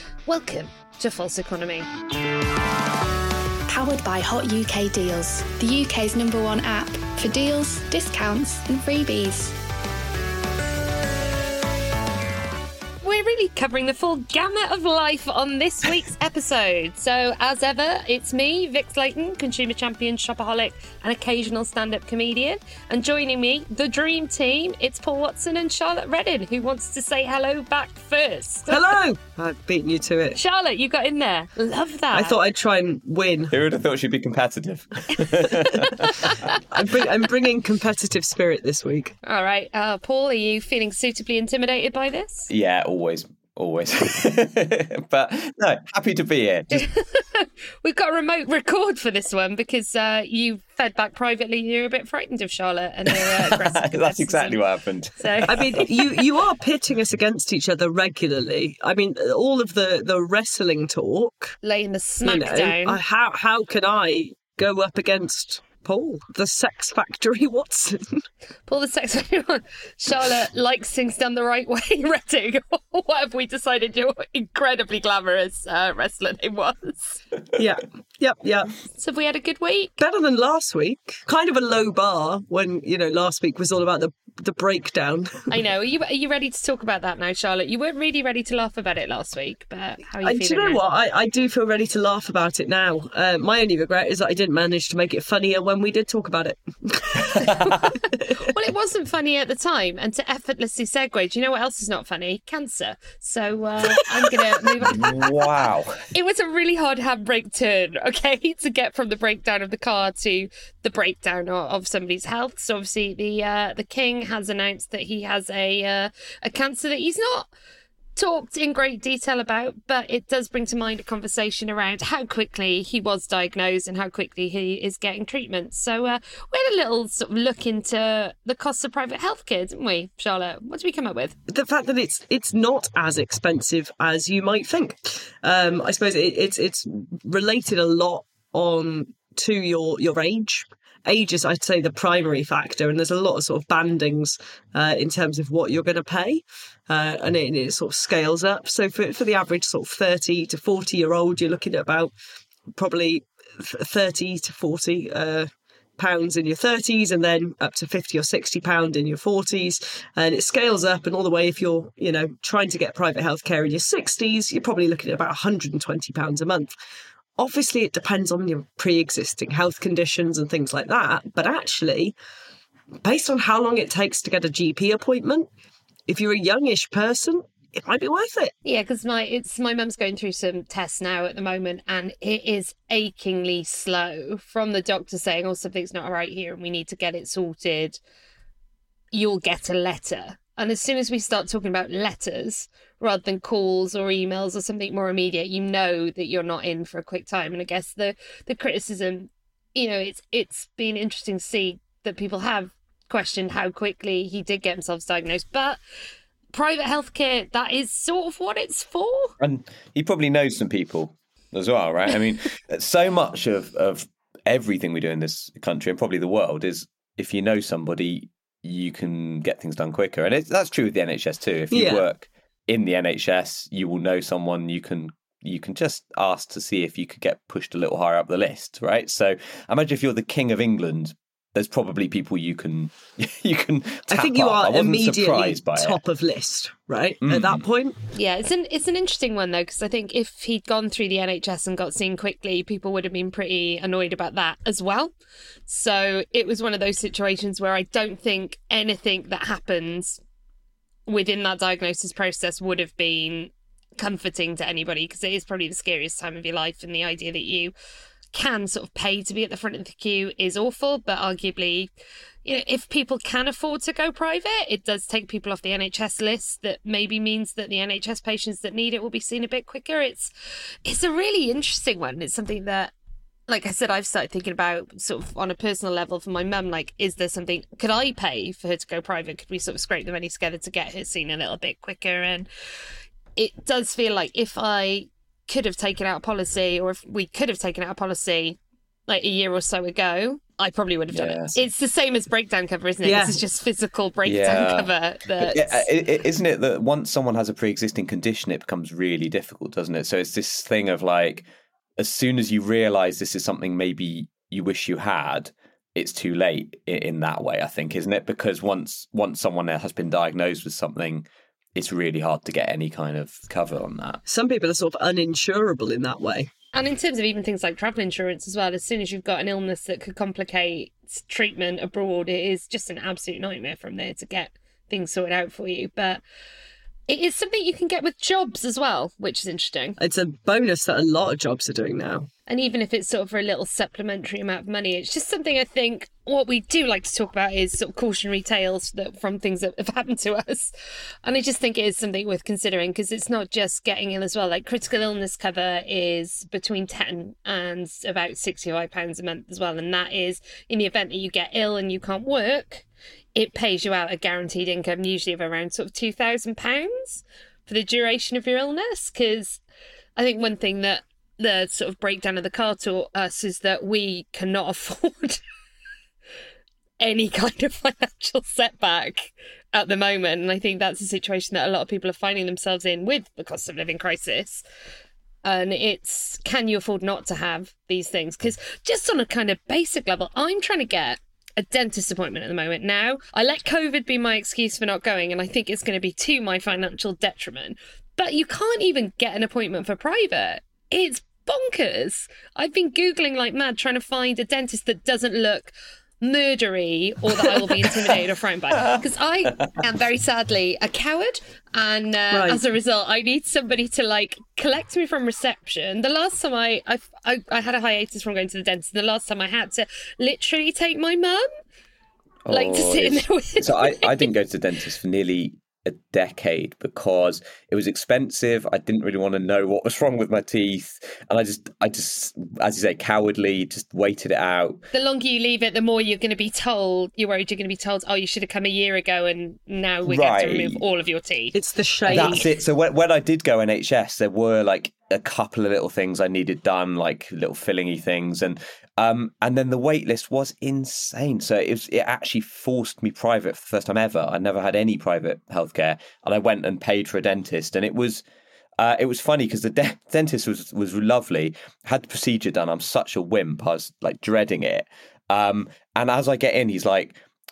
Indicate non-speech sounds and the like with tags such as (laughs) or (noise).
Welcome to False Economy powered by Hot UK Deals, the UK's number one app for deals, discounts, and freebies. Really covering the full gamut of life on this week's (laughs) episode. So, as ever, it's me, Vix Leyton, consumer champion, shopaholic, and occasional stand up comedian. And joining me, the dream team, it's Paul Watson and Charlotte Redden, who wants to say hello back first. Hello! (laughs) I've beaten you to it. Charlotte, you got in there. Love that. I thought I'd try and win. Who would have thought she'd be competitive? (laughs) I'm, bring, I'm, bringing competitive spirit this week. All right. Uh, Paul, are you feeling suitably intimidated by this? Yeah, always always. (laughs) but no, happy to be here. (laughs) We've got a remote record for this one because uh, you fed back privately. You're a bit frightened of Charlotte and her uh, (laughs) That's exactly what happened. So I mean, you you are pitting us against each other regularly. I mean, all of the the wrestling talk, laying the smackdown. You know, how how can I go up against Paul, the Sex Factory (laughs) Watson. Paul, the Sex Factory Watson. Charlotte likes things done the right way, (laughs) Redding. (laughs) what have we decided your incredibly glamorous uh, wrestler name was? yeah, yep, yeah. So have we had a good week? Better than last week. Kind of a low bar when, you know, last week was all about the the breakdown. (laughs) I know. Are you are you ready to talk about that now, Charlotte? You weren't really ready to laugh about it last week, but how are you uh, feeling? Do you know now? what? I, I do feel ready to laugh about it now. Uh, my only regret is that I didn't manage to make it funnier when we did talk about it. (laughs) well, it (laughs) wasn't funny at the time, and to effortlessly segue, do you know what else is not funny? Cancer. So uh, I'm gonna move on. Wow. It was a really hard handbrake turn, okay, to get from the breakdown of the car to the breakdown of, of somebody's health. So obviously the uh, the king has announced that he has a uh, a cancer that he's not talked in great detail about, but it does bring to mind a conversation around how quickly he was diagnosed and how quickly he is getting treatment. So uh, we had a little sort of look into the costs of private healthcare, didn't we, Charlotte? What did we come up with? The fact that it's it's not as expensive as you might think. Um, I suppose it, it's it's related a lot on to your your age age is, I'd say, the primary factor, and there's a lot of sort of bandings uh, in terms of what you're going to pay, uh, and it, it, sort of scales up. So for for the average sort of 30 to 40 year old, you're looking at about probably 30 to 40. Uh, pounds in your 30s and then up to 50 or 60 pound in your 40s and it scales up and all the way if you're you know trying to get private healthcare in your 60s you're probably looking at about 120 pounds a month Obviously, it depends on your pre existing health conditions and things like that. But actually, based on how long it takes to get a GP appointment, if you're a youngish person, it might be worth it. Yeah, because my it's my mum's going through some tests now at the moment, and it is achingly slow from the doctor saying, "Oh, something's not right here, and we need to get it sorted." You'll get a letter, and as soon as we start talking about letters, rather than calls or emails or something more immediate, you know that you're not in for a quick time. And I guess the the criticism, you know, it's it's been interesting to see that people have questioned how quickly he did get himself diagnosed, but private healthcare that is sort of what it's for. And he probably knows some people as well, right? I mean, (laughs) so much of of everything we do in this country and probably the world is if you know somebody, you can get things done quicker, and that's true with the NHS too. If you yeah. work in the NHS, you will know someone you can you can just ask to see if you could get pushed a little higher up the list, right? So imagine if you're the king of England, there's probably people you can (laughs) you can. I think you up. are immediately top it. of list, right? Mm. At that point, yeah, it's an it's an interesting one though because I think if he'd gone through the NHS and got seen quickly, people would have been pretty annoyed about that as well. So it was one of those situations where I don't think anything that happens within that diagnosis process would have been comforting to anybody because it is probably the scariest time of your life and the idea that you can sort of pay to be at the front of the queue is awful but arguably you know if people can afford to go private it does take people off the NHS list that maybe means that the NHS patients that need it will be seen a bit quicker it's it's a really interesting one it's something that like I said, I've started thinking about sort of on a personal level for my mum, like, is there something, could I pay for her to go private? Could we sort of scrape the money together to get her seen a little bit quicker? And it does feel like if I could have taken out a policy or if we could have taken out a policy like a year or so ago, I probably would have done Yes. it. It's the same as breakdown cover, isn't it? Yeah. This is just physical breakdown Yeah. cover. That Yeah, i- i- isn't it that once someone has a pre-existing condition, it becomes really difficult, doesn't it? So it's this thing of like, as soon as you realise this is something maybe you wish you had, it's too late i- in that way. I think, isn't it? Because once once someone has been diagnosed with something, it's really hard to get any kind of cover on that. Some people are sort of uninsurable in that way. And in terms of even things like travel insurance as well, as soon as you've got an illness that could complicate treatment abroad, it is just an absolute nightmare from there to get things sorted out for you. But it is something you can get with jobs as well, which is interesting. It's a bonus that a lot of jobs are doing now. And even if it's sort of for a little supplementary amount of money, it's just something I think what we do like to talk about is sort of cautionary tales that from things that have (laughs) happened to us. And I just think it is something worth considering because it's not just getting ill as well. Like critical illness cover is between 10 and about £65 a month as well. And that is in the event that you get ill and you can't work, it pays you out a guaranteed income, usually of around sort of £2,000 for the duration of your illness. Because I think one thing that the sort of breakdown of the car taught us is that we cannot (laughs) afford any (laughs) kind of financial setback at the moment. And I think that's a situation that a lot of people are finding themselves in with the cost of living crisis. And it's can you afford not to have these things? Because just on a kind of basic level, I'm trying to get a dentist appointment at the moment. Now, I let COVID be my excuse for not going, and I think it's going to be to my financial detriment. But you can't even get an appointment for private. It's bonkers. I've been Googling like mad trying to find a dentist that doesn't look murdery or that I will be (laughs) intimidated or frightened by. Because I am very sadly a coward. And uh, Right. as a result, I need somebody to like collect me from reception. The last time I, I, I, I had a hiatus from going to the dentist, the last time I had to literally take my mum. Like to Oh, sit in there with so I, I didn't go to the dentist for nearly a decade because it was expensive. I didn't really want to know what was wrong with my teeth, and I just, I just, as you say, cowardly, just waited it out. the longer you leave it, the more you're going to be told. You're worried you're going to be told, "Oh, you should have come a year ago," and now we're going to remove all of your teeth. It's the shame. That's it. So when, when I did go NHS, there were like a couple of little things I needed done, like little fillingy things, and um, and then the wait list was insane. So it was, it actually forced me private for the first time ever. I never had any private healthcare, and I went and paid for a dentist, and it was. Uh, it was funny because the de- (laughs) dentist was was lovely. Had the procedure done. I'm such a wimp. I was like dreading it. Um, and as I get in, he's like,